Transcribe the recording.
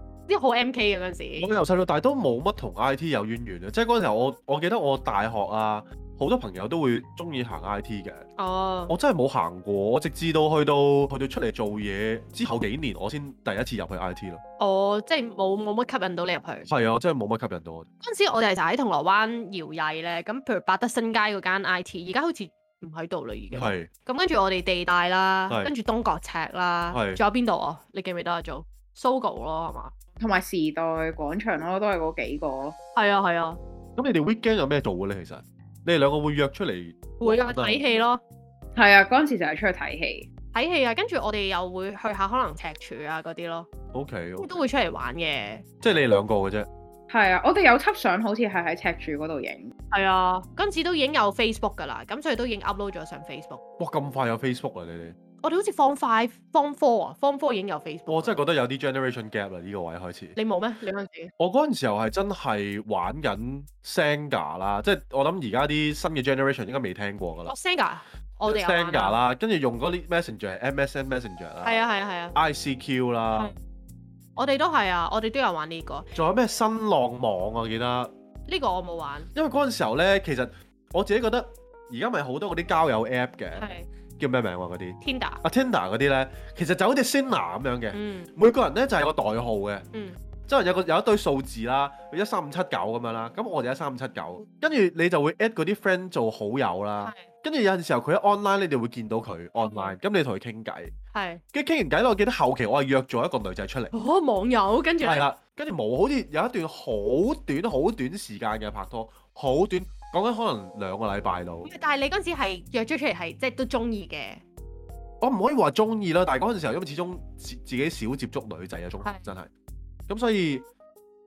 啲好 MK 嘅嗰陣我時，由細到大都冇乜同 I T 有淵源啊！即係嗰陣時候我，我記得我大學啊，好多朋友都會中意行 I T 嘅。哦，我真係冇行過，我直至到去到去到出嚟做嘢之後幾年，我先第一次入去 I T 咯。哦，即係冇冇乜吸引到你入去。係啊，我真係冇乜吸引到我。嗰陣時我哋就喺銅鑼灣搖曳咧，咁譬如百德新街嗰間 I T，而家好似唔喺度啦，已經。係咁跟住我哋地帶啦，係跟住東角尺啦，係仲有邊度啊？你記唔記得啊？做 Sogo 咯，係嘛？同埋時代廣場咯，都係嗰幾個咯。係啊，係啊，咁你哋 weekend 有咩做嘅咧？其實你哋兩個會約出嚟會啊，得啊睇戲咯，係啊，嗰陣時就係出去睇戲。睇戲啊，跟住我哋又會去下可能赤柱啊嗰啲咯， ，OK，都會出嚟玩嘅。即係你哋兩個嘅啫。係啊，我哋有輯相，好似係喺赤柱嗰度影。係啊，嗰陣時都已經有 Facebook 㗎啦，咁所以都已經 upload 咗上 Facebook。哇，咁快有 Facebook 啊！你哋，我哋好似 Form Five、Form Four 啊，Form Four 已經有 Facebook。我真係覺得有啲 generation gap 啦，呢個位開始。你冇咩？你嗰陣時我嗰陣時候係真係玩緊 Senga 啦，即係我諗而家啲新嘅 generation 應該未聽過㗎啦哦。Senga，我哋有玩 Senga 啊。啦，跟住用嗰啲 Messenger、MSN Messenger 啦，係啊嗯係啊係啊， ICQ 啦，我哋都係啊，我哋都有玩呢個，仲有咩新浪網啊我記得，呢個我冇玩。因為嗰陣時候咧，其實我自己覺得而家咪好多嗰啲交友 app 嘅，係叫咩名話嗰啲 Tinder。啊 Tinder 嗰啲咧，其實就好似 Sinner 咁樣嘅，嗯每個人咧就係有個代號嘅。嗯，即係有個有一堆數字啦，一三五七九咁樣啦，咁我哋一三五七九，跟住你就會 at 嗰啲 friend 做好友啦係，跟住有陣時候佢喺 online，你哋會見到佢 online，咁你同佢傾偈，係。跟住傾完偈咧，我記得後期我係約咗一個女仔出嚟，哦，網友跟住係啦，跟住冇好似有一段好短好短時間嘅拍拖，好短，講緊可能兩個禮拜到，啊但係你嗰陣時係約咗出嚟係即係都中意嘅，嗯我唔可以話中意啦，但係嗰陣時候因為始終自自己少接觸女仔啊，中學係真係，咁所以